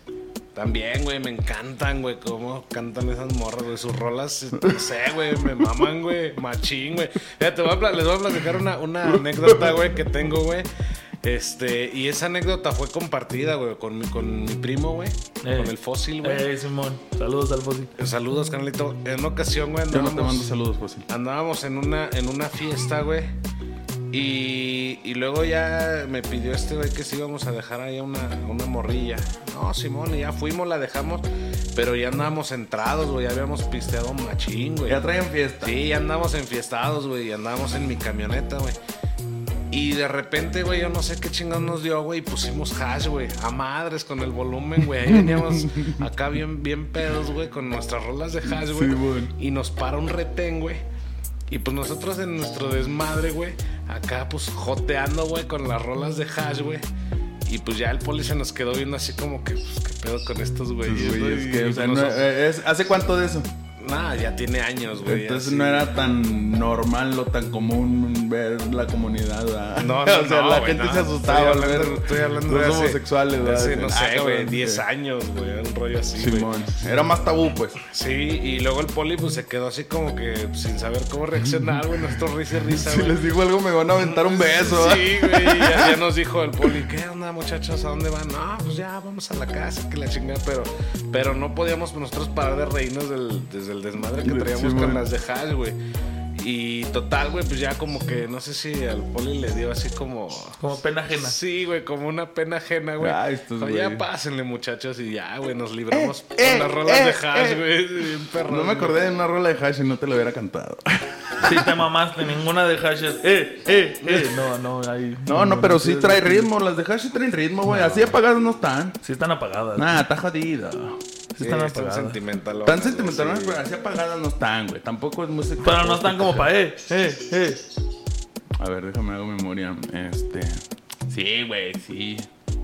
También, güey, me encantan, güey, cómo cantan esas morras, güey. Sus rolas, no sé, güey, me maman, güey, machín, güey. Mira, te voy a pla- les voy a platicar una, una anécdota, güey, que tengo, güey. Este, y esa anécdota fue compartida, güey, con mi, con mi primo, güey. Eh. Con el fósil, güey. Eh, Simón, saludos al fósil. Saludos, canalito. En una ocasión, güey, Yo no te andábamos- mando saludos, pues, José. andábamos en una, en una fiesta, güey. Y, y luego ya me pidió este güey que si íbamos a dejar ahí a una, a una morrilla. No, Simón, y ya fuimos, la dejamos. Pero ya andábamos entrados, güey. Ya habíamos pisteado machín, güey. Ya traen fiesta. Sí, ya andamos enfiestados, güey. Y andamos en mi camioneta, güey. Y de repente, güey, yo no sé qué chingados nos dio, güey. Y pusimos hash, güey. A madres con el volumen, güey. Ahí veníamos acá bien, bien pedos, güey, con nuestras rolas de hash, güey. Sí, güey. y nos para un retén, güey. Y pues nosotros en nuestro desmadre, güey. Acá, pues joteando, güey, con las rolas de hash, güey. Y pues ya el poli se nos quedó viendo así como que, pues, qué pedo con estos güeyes. Güey, ¿no? es Y- que, y o sea, nos- no- eh, es- ¿hace cuánto de eso? Nah, ya tiene años, güey. Entonces así. no era tan normal o tan común ver la comunidad. ¿verdad? No, no, o sea, no, la güey, gente no. se asustaba al estoy ver hablando, estoy hablando los de hace- homosexuales. de ¿verdad? hace, no Ah, sé, güey, cabrón, 10 sí. años, güey, un rollo así, güey. Simón. Era más tabú, pues. Sí, y luego el poli pues se quedó así como que sin saber cómo reaccionar, güey, nosotros risa y risa, Si güey. les digo algo me van a aventar un beso. ¿verdad? Sí, güey, ya, ya nos dijo el poli, ¿qué onda, muchachos? ¿A dónde van? No, pues ya, vamos a la casa, que la chingada, pero, pero no podíamos nosotros parar de reírnos del, desde el desmadre que Sí, traíamos güey. con las de Hash, güey. Y total, güey, pues ya como que, no sé si al poli le dio así como... Como pena ajena. Sí, güey, como una pena ajena, güey. Ah, estos Pero ya güeyes. pásenle, muchachos, y ya, güey, nos libramos Eh, con eh, las rolas eh, de hash, eh. güey. bien perrón, No me güey. acordé de una rola de hash y no te la hubiera cantado. Si te mamaste, ninguna de hashes. Eh, eh, eh. No, no, ahí. No, no, pero sí trae ritmo. Las de hash sí traen ritmo, güey. Así apagadas no están. Sí están apagadas. Nah, está jodida. sí Sí, eh, están están apagadas. sentimentalones, Tan güey, sentimentales, sí. pero así apagadas no están, güey. Tampoco es música. Pero no están como para eh, eh, eh. A ver, déjame hago memoria. Este. Sí, güey, sí.